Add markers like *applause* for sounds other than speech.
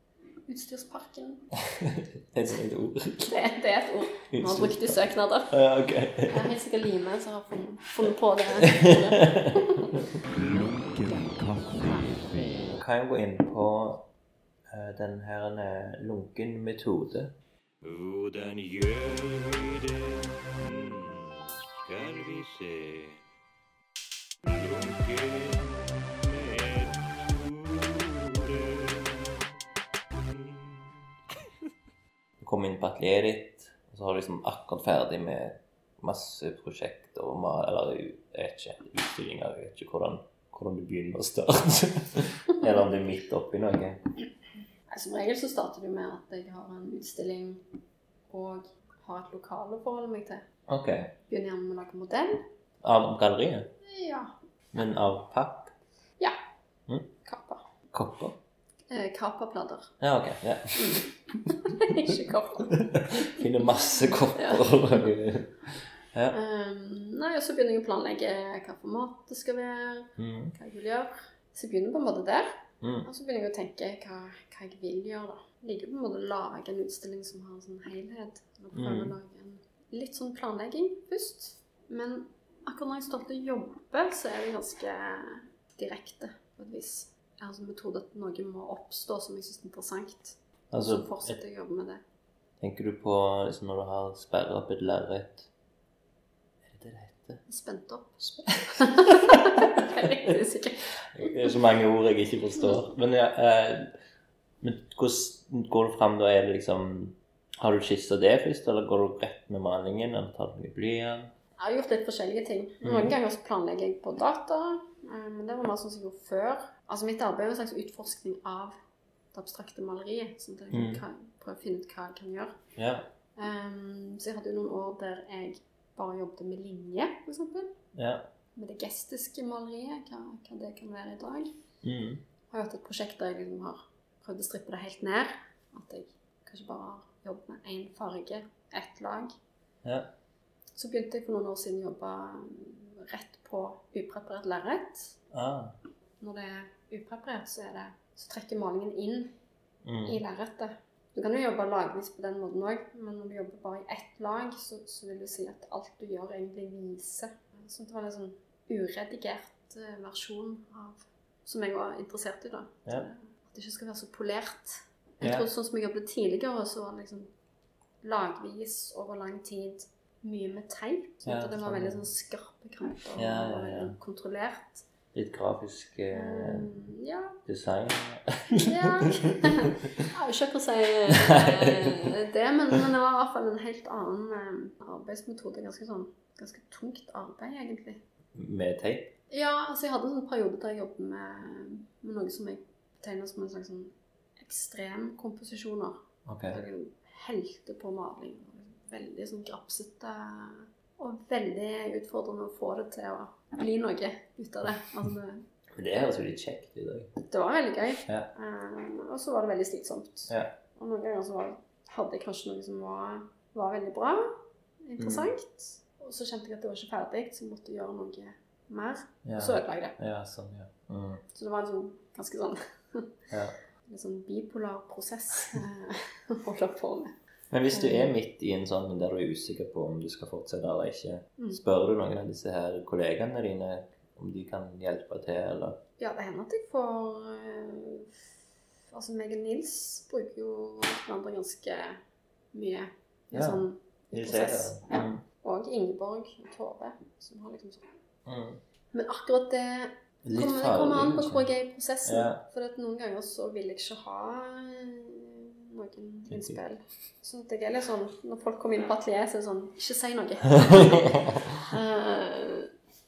utstyrsparken. Det er et eget ord. Det, det er et ord vi har brukt i søknader. *laughs* Ja, ok. *laughs* Det er helt sikkert Line som har funnet, funnet på *laughs* det. Lunken kaffe. Kan jeg gå inn på eh, den her eh, lunken metode? Hvordan gjør vi det? Hmm, Skal vi se Lunken Du kommer inn på atelieret ditt, og så har du liksom akkurat ferdig med masse prosjekter og mal, eller jeg vet ikke, utstillinger, jeg vet ikke hvordan, hvordan du begynner å starte. *laughs* eller om du er midt oppi noe. Nei, Som regel så starter du med at jeg har en utstilling og har et lokale å forholde meg til. Ok. Begynner gjerne med å lage modell. Av galleriet, Ja. men av papp? Kappa. Kopper? Eh, Kappaplater. Ja, ok. Ja. *laughs* Ikke kopper. Finner masse kopper. ja. Ehm, nei, og så begynner jeg å planlegge hva format det skal være, *laughs* Mm. hva jeg vil gjøre. Så jeg begynner på en måte der, Mm. og så begynner jeg å tenke hva, hva jeg vil gjøre, da. Jeg liker på en måte å lage en utstilling som har en sånn helhet. Og prøve Mm. å lage en litt sånn planlegging først. Men akkurat når jeg står til å jobbe, så er det ganske direkte på et vis. Jeg har en sånn metode at noe må oppstå som jeg syns er interessant. Altså, så fortsetter jeg å jobbe med det. tenker du på liksom, når du har sperret opp et lerret Er det det det heter? Spent opp. Sp- *laughs* Jeg er litt usikker. Det er så mange ord jeg ikke forstår. Men, ja, eh, men hvordan går du fram da? Er det liksom Har du skissa det først, eller går du rett med malingen? Eller tar du med blyant? Jeg har gjort litt forskjellige ting. Noen Mm. ganger så planlegger jeg på data, eh, men det var mer sånn som jeg gjorde før. Altså Mitt arbeid er jo en slags utforskning av det abstrakte maleriet. Sånn at jeg Mm. kan prøve å finne ut hva jeg kan gjøre. Ja. Ehm, så jeg hadde jo noen år der jeg bare jobbet med linje, f.eks. ja. Med det gestiske maleriet, hva, hva det kan være i dag. Mm. Jeg har hatt et prosjekt der jeg liksom har prøvd å strippe det helt ned. At jeg kanskje bare har jobbet med én farge, ett lag. Ja. Så begynte jeg for noen år siden å jobbe mm, rett på upreparert lerret. Ah. Når det er upreparert, så, er det, så trekker malingen inn i Mm. lerretet. Du kan jo jobbe lagvis på den måten òg, men når du jobber bare i ett lag, så, så vil du si at alt du gjør, egentlig viser. Så det var en sånn uredigert eh, versjon av Som jeg var interessert i, da. Ja. At det ikke skal være så polert. Jeg Ja. tror Sånn som jeg jobbet tidligere, så var det liksom lagvis over lang tid mye med teip. Så Ja, det var sånn. veldig sånn skarpe kanter og Ja, ja, ja. veldig kontrollert. Litt grafisk eh, Mm, ja, design. *laughs* ja. Jeg har jo ikke akkurat si eh, det, men, men det var i hvert fall en helt annen eh, arbeidsmetode. Ganske sånn ganske tungt arbeid, egentlig. Med teip. Ja, altså jeg hadde en sånn periode der jeg jobbet med, med noe som jeg betegner som en slags sånn ekstremkomposisjoner. Ok. Der jeg liksom helte på maling. Veldig sånn grapsete. Og veldig utfordrende å få det til å bli noe ut av det. Altså, det Men det høres jo litt kjekt ut i dag. det var veldig gøy. Ja. Eh, og så var det veldig slitsomt. Ja. Og noen ganger så var- hadde jeg kanskje noe som var, var veldig bra, interessant. Og så kjente jeg at det var ikke ferdig, så jeg måtte gjøre noe mer. Og så Ja. ødela jeg det. ja, sånn, ja. Mm. Så det var en sånn ganske sånn *laughs* ja. *laughs* litt sånn bipolar prosess eh, *laughs* å holde på med. Men hvis du Eh. er midt i en sånn der du er usikker på om du skal fortsette eller ikke, Mm. spør du noen av disse her kollegaene dine om de kan hjelpe til, eller Ja, det hender at jeg får eh, Altså, meg og Nils bruker jo hverandre ganske mye. i Ja. Sånn, i De ser prosess. det. Mm. Og Ingeborg og Tove, som har liksom sånn Mm. Men akkurat det Litt kommer, farlig, kommer an på hvor kanskje. jeg er i prosessen. Ja. For at noen ganger så vil jeg ikke ha eh, noen innspill. Så det er litt sånn, når folk kommer inn på atelieret, så er det sånn Ikke si noe. *laughs* Eh,